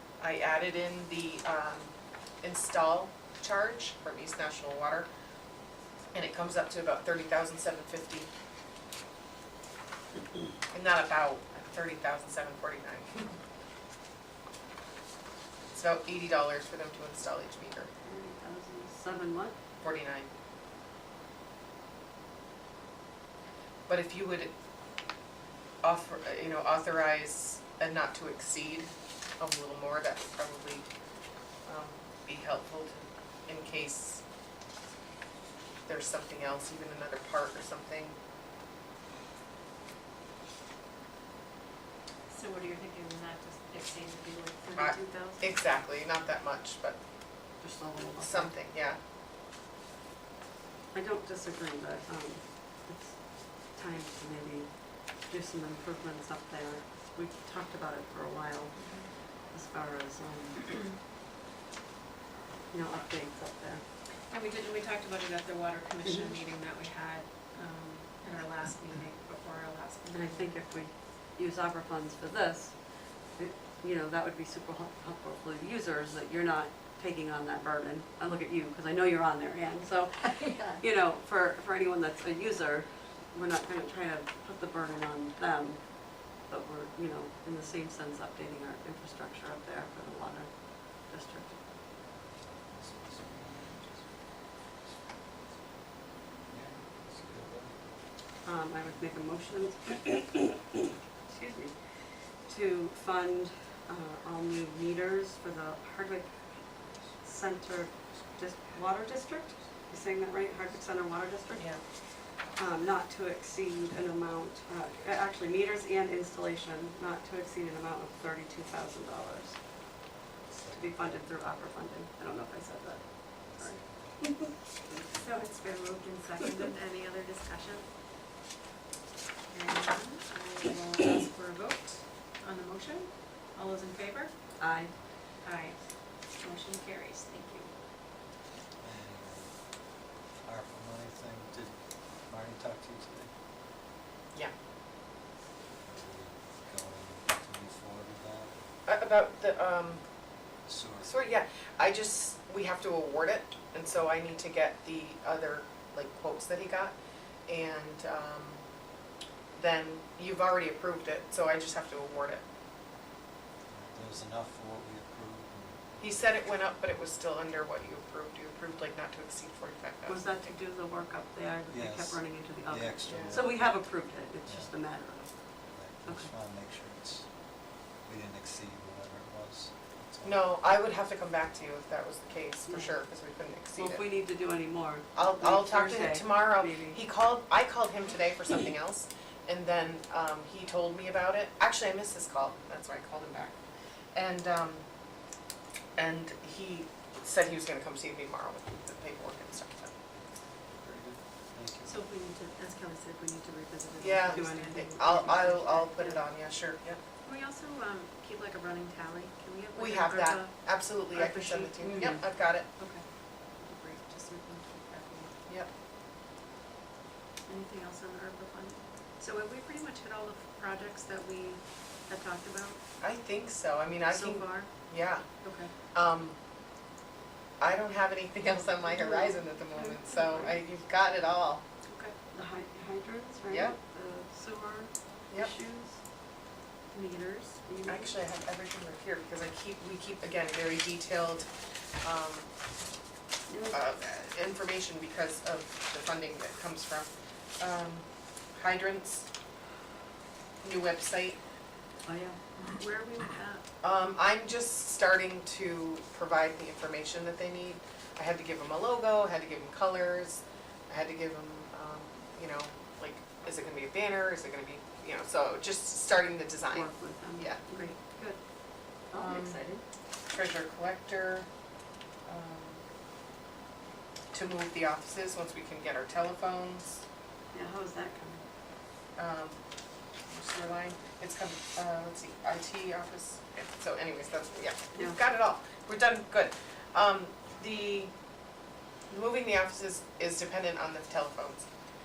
I added in the, um, install charge from East National Water, and it comes up to about thirty thousand seven fifty. And not about, thirty thousand seven forty-nine. It's about eighty dollars for them to install each meter, Seven what? forty-nine. But if you would offer, uh, you know, authorize a not to exceed a little more, that would probably, um, be helpful to, in case there's something else, even another part or something. So what are you thinking, not just exceed to be like I- thirty-two thousand? Exactly, not that much, but Just a little. bit. something, yeah. I don't disagree, but, um, it's time to maybe do some improvements up there. We've talked about it for a while, as far as, um, you know, updates up there. And we did, we talked about it at the water commission meeting that we had, um, at our last meeting, before our last And I meeting. think if we use opera funds for this, it- you know, that would be super help- helpful for the users, that you're not taking on that burden. I look at you, because I know you're on there, Ann, so, you know, for, for anyone that's a user, we're not gonna try to put the burden on them, but we're, you know, in the same sense, updating our infrastructure up there for the water district. Um, I would make a motion, excuse me, to fund, uh, all new meters for the Hardwick Center Dis- Water District. You saying that right? Hardwick Center Water District? Yeah. Um, not to exceed an amount, uh, a- actually meters and installation, not to exceed an amount of thirty-two thousand dollars to be funded through opera funding. I don't know if I said that. Sorry. So it's been moved and seconded, any other discussion? And I will ask for a vote on the motion, all those in favor? Aye. Aye. Motion carries, thank you. ARPA money thing, did Marty talk to you today? Yeah. Are we Going to move forward with that? A- About the, um, Sewer. sort of, yeah, I just, we have to award it, and so I need to get the other, like, quotes that he got. And, um, then you've already approved it, so I just have to award it. There's enough for what we approved and He said it went up, but it was still under what you approved. You approved like not to exceed forty-five thousand. Was that to do the work up there? I kept Yes. running into the oven. the extra. Yeah. So we have approved it, it's just a matter of, I just Okay. wanna make sure it's, we didn't exceed whatever it was. That's all. No, I would have to come back to you if that was the case, for Yeah. sure, because we couldn't well, exceed it. if we need to do any more. I'll, I'll talk to him Thursday, tomorrow. maybe. He called, I called him today for something else, and then, um, he told me about it. Actually, I missed his call, that's why I called him back. And, um, and he said he was gonna come see me tomorrow with the paperwork and stuff, but- Very good. Thank you. So if we need to, as Kelly said, we need to revisit it. Yeah, Do anything. I'll, I'll, I'll put it on, yeah, sure, yeah. Can we also, um, keep like a running tally? Can we have like We an have that, ARPA? absolutely, I can send it to you. Yep, I've got it, Okay. That'd be Great, just so we can keep track of it. yep. Anything else on the ARPA fund? So have we pretty much hit all the projects that we have talked about I think so, I mean, I so can, far? yeah. Okay. Um, I don't have anything else on my horizon at the moment, so I, you've got it all. Okay. The hy- hydrants, right? Yeah. The sewer Yep. issues. Meters. you know. Actually, I have everything right here because I keep, we keep, again, very detailed, um, uh, information because of the funding that comes from, um, hydrants, new website. Oh, yeah. Where are we at? Um, I'm just starting to provide the information that they need. I had to give them a logo, I had to give them colors, I had to give them, um, you know, like, is it gonna be a banner, is it gonna be, you know, so just starting the design. Work with them. Yeah. Great. Good. Oh, Um, exciting. Treasure collector, um, to move the offices once we can get our telephones, Yeah, how's that coming? um, sewer line, it's come, uh, let's see, IT office, yeah, so anyways, that's, yeah, Yeah. we've got it all, we're done, good. Um, the, moving the offices is dependent on the telephones.